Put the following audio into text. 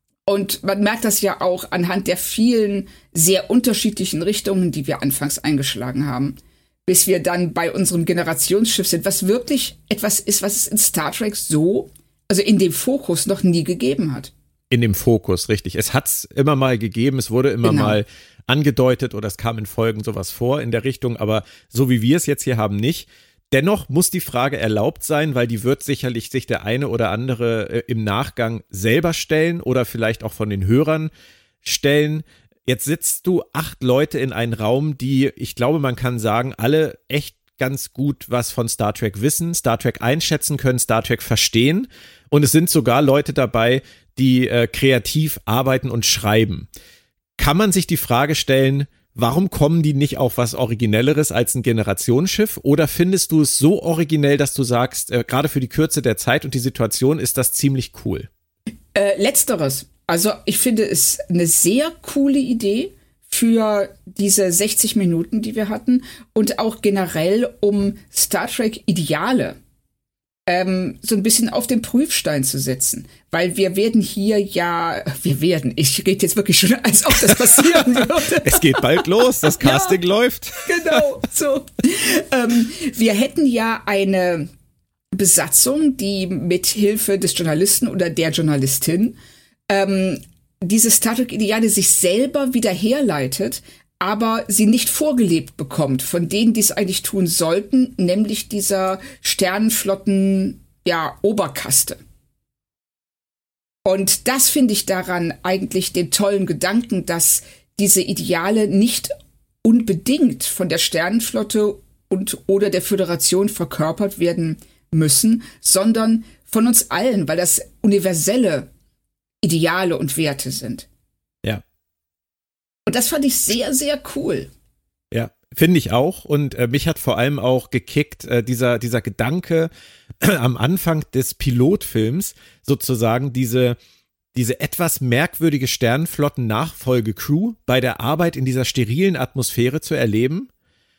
und man merkt das ja auch anhand der vielen sehr unterschiedlichen Richtungen, die wir anfangs eingeschlagen haben, bis wir dann bei unserem Generationsschiff sind, was wirklich etwas ist, was es in Star Trek so, also in dem Fokus noch nie gegeben hat. In dem Fokus, richtig. Es hat es immer mal gegeben, es wurde immer genau. mal angedeutet oder es kam in Folgen sowas vor in der Richtung, aber so wie wir es jetzt hier haben, nicht. Dennoch muss die Frage erlaubt sein, weil die wird sicherlich sich der eine oder andere äh, im Nachgang selber stellen oder vielleicht auch von den Hörern stellen. Jetzt sitzt du acht Leute in einen Raum, die, ich glaube, man kann sagen, alle echt ganz gut was von Star Trek wissen, Star Trek einschätzen können, Star Trek verstehen. Und es sind sogar Leute dabei, die äh, kreativ arbeiten und schreiben. Kann man sich die Frage stellen, Warum kommen die nicht auf was Originelleres als ein Generationsschiff? Oder findest du es so originell, dass du sagst, äh, gerade für die Kürze der Zeit und die Situation ist das ziemlich cool? Äh, letzteres. Also ich finde es eine sehr coole Idee für diese 60 Minuten, die wir hatten und auch generell um Star Trek Ideale ähm, so ein bisschen auf den Prüfstein zu setzen. Weil wir werden hier ja, wir werden, ich rede jetzt wirklich schon, als ob das passieren würde. es geht bald los, das Casting ja, läuft. Genau, so. ähm, wir hätten ja eine Besatzung, die mit Hilfe des Journalisten oder der Journalistin ähm, diese Star Trek-Ideale sich selber wieder herleitet, aber sie nicht vorgelebt bekommt von denen, die es eigentlich tun sollten, nämlich dieser Sternenflotten, ja, Oberkaste. Und das finde ich daran eigentlich den tollen Gedanken, dass diese Ideale nicht unbedingt von der Sternenflotte und oder der Föderation verkörpert werden müssen, sondern von uns allen, weil das universelle Ideale und Werte sind. Das fand ich sehr, sehr cool. Ja, finde ich auch. Und äh, mich hat vor allem auch gekickt, äh, dieser, dieser Gedanke, am Anfang des Pilotfilms sozusagen diese diese etwas merkwürdige Sternenflotten-Nachfolge-Crew bei der Arbeit in dieser sterilen Atmosphäre zu erleben